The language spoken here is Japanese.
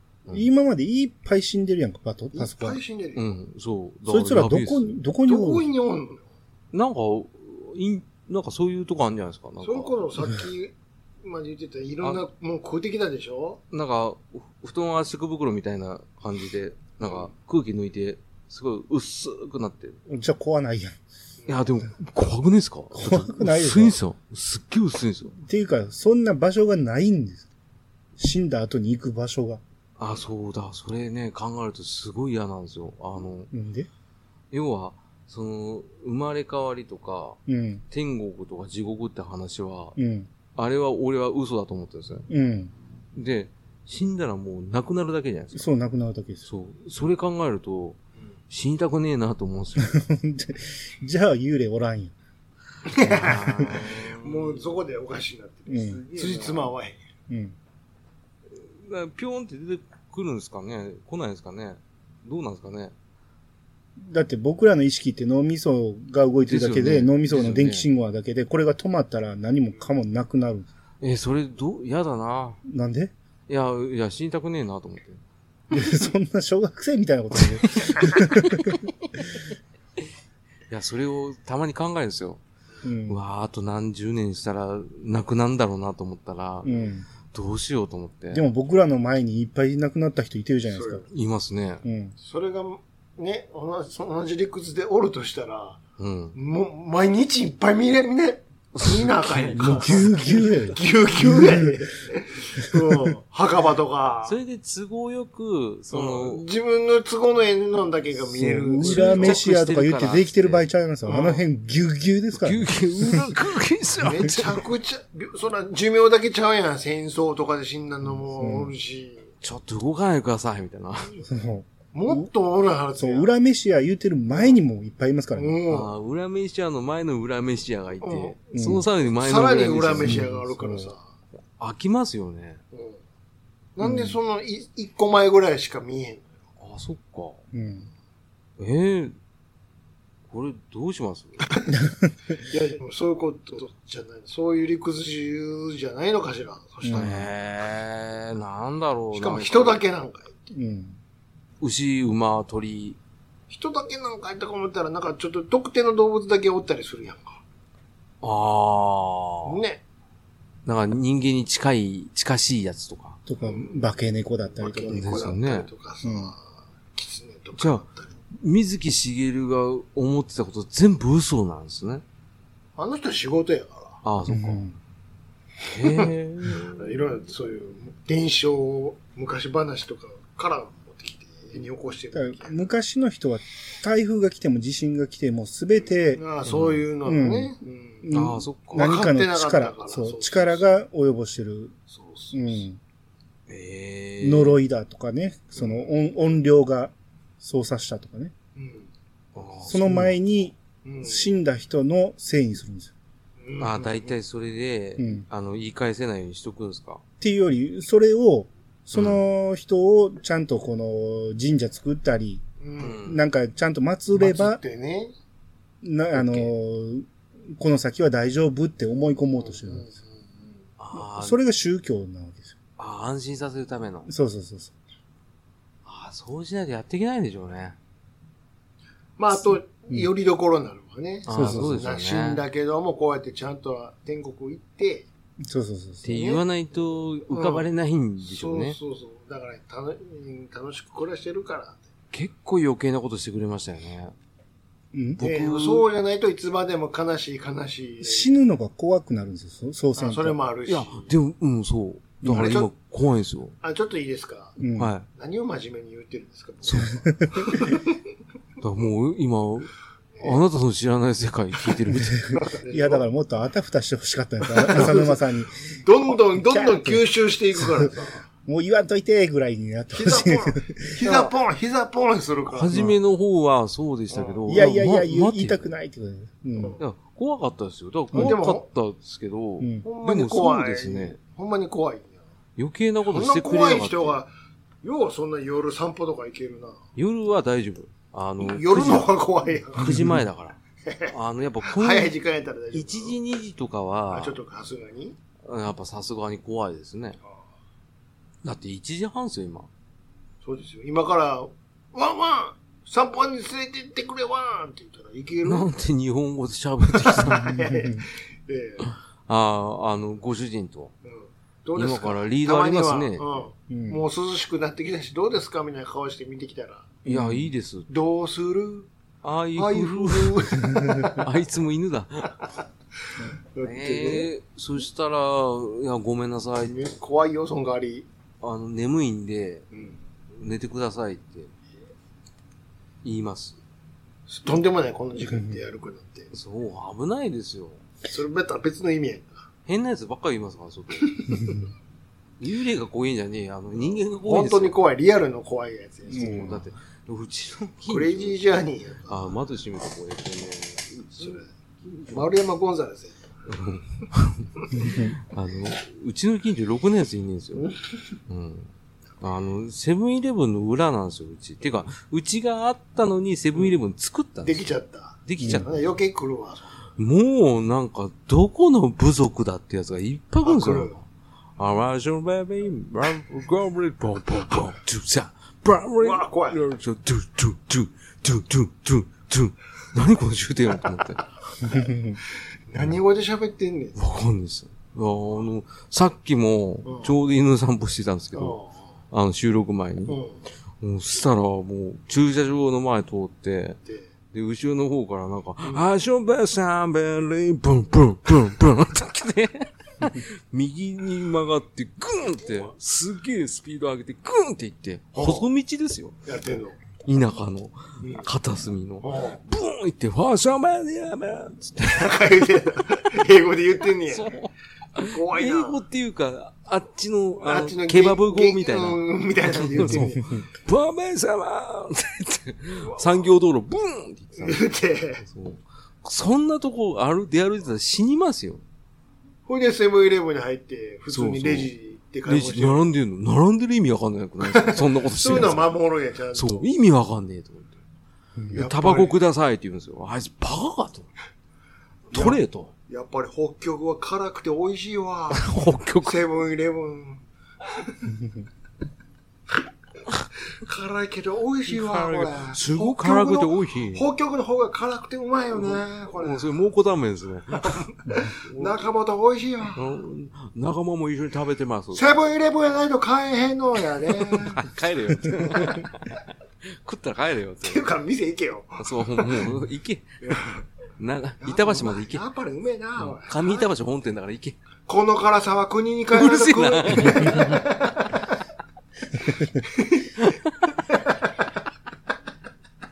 今までいっぱい死んでるやんか、パトいパソっコぱンい。死んでるよ。うん、そう。だかそいつらやどべえっすこに、どこにどおこるにおんのなんか、いん、なんかそういうとこあるんじゃないですか。なんそのか、頃さっきまで言ってたいろんなもん食うてきたでしょなんか、ふ布団圧縮袋みたいな感じで、なんか空気抜いて、すごい薄くなってる。じゃあ、怖ないやん。いや、でも、怖くないですか怖くないで薄すいんですよ。すっげえ薄いんですよ。っていうか、そんな場所がないんです。死んだ後に行く場所が。あ、そうだ。それね、考えるとすごい嫌なんですよ。あの、んで要は、その、生まれ変わりとか、うん。天国とか地獄って話は、うん。あれは俺は嘘だと思ってるんですね。うん。で、死んだらもう亡くなるだけじゃないですか。そう、なくなるだけです。 そう。それ考えると、死にたくねえなと思うんですよ。じゃあ幽霊おらんよ。もうそこでおかしいなってうるん。辻褄合わへん。うん。だからピョーンって出てくるんですかね来ないんですかねどうなんですかねだって僕らの意識って脳みそが動いてるだけですで、よね脳みその電気信号なだけで、これが止まったら何もかもなくなる。えーそれ、どう、嫌だな。な んでいや、いや、死にたくねえなと思って。そんな小学生みたいなことで。いや、それをたまに考えるんですよ。うんう。わー、あと何十年したら、なくなんだろうなと思ったら、うん。どうしようと思って。でも僕らの前にいっぱい亡くなった人いてるじゃないですか。言いますね。うん。それが、ね、同じ同じ理屈でおるとしたら、うん。もう、毎日いっぱい見れ、見れ、見なあかんや んか。ぎゅうぎゅうやでぎゅうぎゅうやで。うん。墓場とか。それで都合よく、そうんの、自分の都合の縁のだけが見える。そう裏飯屋とか言ってできてる場合ちゃいますよ。うんあの辺ぎゅうぎゅうですからぎゅ。うぎゅう、うらくぎゅうすよ。めちゃくちゃ、そら、寿命だけちゃうやん。戦争とかで死んだのもおるし。ちょっと動かないでください、みたいな。あそのもっとおるはずそやう、ん。裏飯屋言うてる前にもいっぱいいますからね。うん。ー裏飯屋の前の裏飯屋がいて、うんそのさらに前のさらに裏飯屋屋があるからさ。飽きますよね。うんなんでそのい一個前ぐらいしか見えへん。あ、そっか。うん。ええこれどうし ますいや、でもそういうことじゃない。そういう理屈じゃないのかしら。そしたら。ええなんだろうなしかも人だ。けなんかい。うん。牛、馬、鳥。人だけなんかいたか思ったら、なんかちょっと特定の動物だけおったりするやんか。ああ。ね。なんか人間に近い、近しいやつとか。とか、化け猫だった化りとけか。猫だったりとかさうん、キツネとか。じゃあ、水木しげるが思ってたこと全部嘘なんですね。あの人は仕事やかああ、うそっか。ん。へえ。ら、いろいろそういう伝承を昔話とかから持ってきて、絵に起こしてだるから昔の人は台風が来ても地震が来てもすべてああ、そういうのね。うんうんああ、そっか。何かの分かってなかった力か、らそうそそうう、力が及ぼしてる、そうう、そうんええい。呪いだとかね、その音音量が操作したとかね、うんあーその前にうん。死んだ人のせいにするんですよ。うんああ、大体それで、うんあの、言い返せないようにしとくんですか。っていうより、それを、その人をちゃんとこの神社作ったり、うん。なんかちゃんと祀れば祭っ、てね。なあのー、この先は大丈夫って思い込もうとしてるんですよ。ああ、それが宗教なわけですよ。ああ安心させるための。そうそうそうそう。ああ、そうしないとやっていけないんでしょうね。まあ、あと、よりどころになるわね。ああ、そうそそううですよね。死んだけども、こうやってちゃんと天国行って、そうそうそうっそう。て言わないと浮かばれないんでしょうね。そうそうそう。だから楽、楽しく暮らしてるから。結構余計なことしてくれましたよね。うん僕でそうじゃないといつまでも悲しい悲しい。死ぬのが怖くなるんですよ、そうそうせあんとそれもあるいしや。、でも、うん、そう。だから今怖いんですよ。あ、ちょっといいですかうんはい。何を真面目に言ってるんですか僕だからもう今、あなたの知らない世界聞いてるみたいいや、だからもっとあたふたしてほしかったんですよ、浅沼さんに。 どんどんどんどん吸収していくから さ。もう言わんといて、ぐらいになってほ膝しポい。ン、膝ポン、膝ポンするか な。ら。初めの方はそうでしたけど。いやいやいや、言まい言いたく待ないってことです。 うんて。よいや、怖かったですよ。だから怖かったですけど、うんほんまに怖でい。もそうですねほんまに怖いんや。余計なこそとんしなてくれな怖かいっ人た。が、ようそんな夜散歩とか行けるな。夜は大丈夫。あの、夜の方が 怖いやん。 9時前だから。あの、やっぱこの早い時間やったら大丈夫。 1時2時とかあ、はちょ、っとさすがに。やっぱさすがに怖いですね。だって1時半ですよ、今。そうですよ。今から、ワンワン散歩に連れてってくれワンって言ったら行けるなんて日本語で喋ってきた のあええあ、あの、ご主人と。うんどうですか今からリードありますねたにはううんんもう涼しくなってきたし、どうですかみたいな顔して見てきたら。いや、いいです。どうするああいうああいう夫婦、風 だっあいつも犬 だ。てね。ええそしたら、いや、ごめんなさい。怖いよ、その代わり。あの、眠いんで、うん寝てくださいって、言います。とんでもない、こんな時間ってやるくなって。そう、危ないですよ。それまた別の意味やんか。変なやつばっかり言いますから、 外。幽霊が怖いんじゃねえよあの、人間が怖いん本ですよ。当に怖い、リアルの怖いやつやし。にもうだって、うちの近所クレイジージャーニーやんか。あ、窓閉めてこうやってね。それ。丸山ゴンザレスやんあの、うちの近所6年生いねんですよ。うん。あの、セブンイレブンの裏なんですよ、うち。てか、うちがあったのにセブンイレブン作ったんでですきよ。ちゃった。できちゃった。余計来るわ。もう、なんか、どこの部族だってやつがいっぱい来るんですあ来るよ。あ、マジョベビー、バン、ゴブリ、ポンポンポン、トゥザ、バンブリ、うわ怖いトゥ、トゥ、トゥ、トゥ、トゥ、トゥ、トゥ、トゥ。何この終点音と思って。何語で喋ってんねん。わかんないです。あの、さっきうんも、ちょうど犬散歩してたんですけど、うあの、収録前に。ん。もうん。うそしたら、もう、駐車場の前通って、で、で、後ろの方からなんか、あしょべさんべり、ブンブンブンブンって来て、右に曲がって、グーンって、すげえスピード上げて、グーンって行って、細道ですよ。やって んの。田舎の、片隅の。うん。ブーン行って、ファーションベリーベンつって、英語で言ってんねやそう。怖い英な。語っていうか、あっちの、ああっちの、のケバブ語みたいな。な。みたいな感じで言ってんねやバーメン様って言って、産業道路ブーンって言って言って。たそうそんなとこ歩出歩いてたら死にますよ。ほいでセブンイレブンに入って、普通にレジで買レい物しジてる。並んでるの並んでる意味わかんないくないですかそんなことしてそうるいんうでのすは守るんや、ちゃんと。そう、意味わかんねえと思ってやで。っぱりタバコくださいって言うんですよ。あいつバカかと。取れと。やっぱり北極は辛くて美味し いわ。北極。セブンイレブン。辛いけど美味しいわ、これ。すごく辛くて美味しい北極の方が辛くてうまいよね、これもう。それ蒙古タンメンですね。中本美味しいわ。うん仲間も一緒に食べて ます。セブンイレブンやないと買えへんの やね。っ帰れよって。 食ったら帰れよってて。いうか、店行けよ。そう、もう、行け。な、板橋まで行け。やっぱりうめえな、おい上板橋本店だから行け。この辛さは国に帰らうなるくせえな。